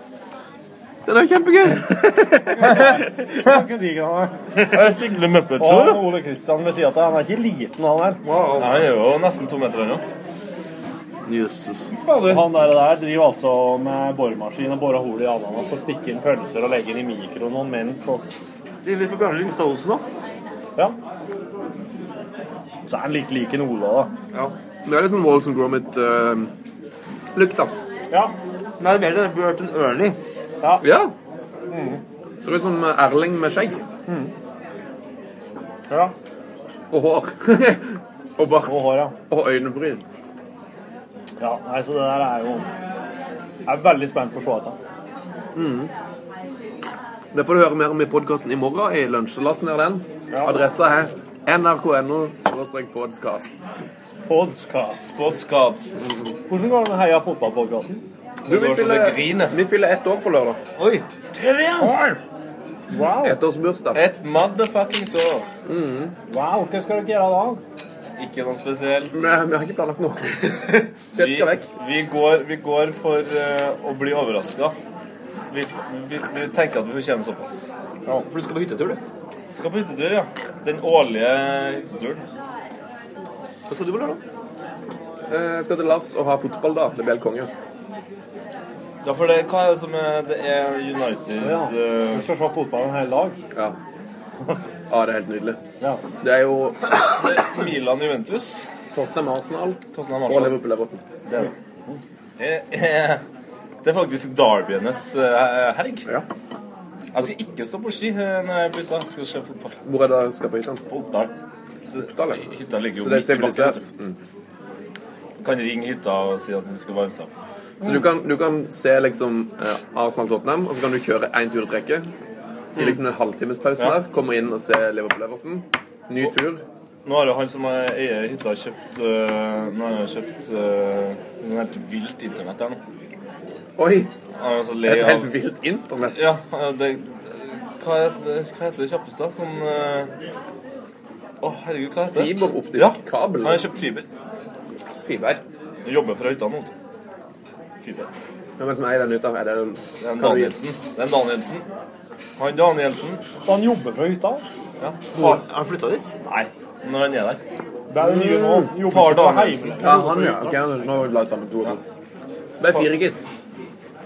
Den er kjempegøy! Det er skikkelig Muppet Show. Og Ole Kristian ved sida av. Han er ikke liten, han her. Nei, Han er jo nesten to meter ennå. Jesus. Han der, der driver altså med boremaskin og borer hull i ananas og stikker inn pølser og legger inn i mikroen og mens oss Det er litt på Bjarne Lyngstad Olsen, da. Ja. Så er han litt lik en Ola, da. Ja. Det er litt sånn Walls and Gromit-lukt, da. Ja. Nei, det er mer det Burton Ernie. Ja. Ja. Ser ut som Erling med skjegg. Ja. Og hår. og bart. Og hår, ja. Og øynebryn. Ja, nei, så det der er jo Jeg er veldig spent på å se dette. Mm. Det får du høre mer om i podkasten i morgen. I lunsj. Så last ned den. Adressa er nrk.no podcasts. Podcast. Podcast. Hvordan går det med Heia fotballpodkasten? Du, vi fyller, vi fyller ett år på lørdag. Oi! Wow. Ettårsbursdag. Et motherfuckings år. Mm. Wow, hva skal dere gjøre da? Ikke noe spesielt. Nei, vi har ikke planlagt noe. Fett Vi, skal vekk. vi, går, vi går for uh, å bli overraska. Vi, vi, vi tenker at vi fortjener såpass. Ja, for du skal på hyttetur, du? Skal på hyttetur, ja. Den årlige hytteturen. Hva skal du på lørdag? Eh, Jeg skal til Lars og ha fotball, da. Det blir helt konge. Ja, for det, hva er det som er Det er United Ja. eh, Du skal se fotballen hele hel dag? Ja. Ja, det er helt nydelig. Ja. Det er jo Milan Juventus. Tottenham Arsenal Tottenham Arsenal. og Liverpool Liverpool Everton. Det er det. Eh, eh, Det er faktisk derbyenes eh, helg. Ja. Jeg skal ikke stå på ski eh, når jeg bytter. Jeg skal se fotball. Hvor er det du skal på hytta? På Oppdal. Så- Oppdal, ja. Hytta ligger jo Så det er midt i bakken. sivilisert. Mm. Kan ringe hytta og si at den skal varme seg opp. Så du kan, du kan se liksom eh, Arsenal-Tottenham, og så kan du kjøre én tur i trekket. I liksom en halvtimespause Ja. der. Komme inn og se Liverpool-Everton. Ny tur. Nå har jo han som eier hytta, kjøpt øh, Nå har han kjøpt øh, sånn helt vilt internett der nå. Oi! Altså Et helt vilt internett. Ja, det Hva heter, det kjappeste? Sånn Å, herregud, hva heter det? Fiberoptisk ja. kabel. Han har kjøpt fiber. Fiber. Jobber fra hytta nå. Fiber. Hvem er det som eier den hytta? Er det den, er Danielsen. Det er en Danielsen. Han Danielsen. Så han jobber fra hytta? Ja. Har han flytta dit? Nei, når han er der. Det er det nye nå. Jobber Far Danielsen. Ja, han, ja. Okay, nå har vi lagt sammen to og to. Det er fire, gitt.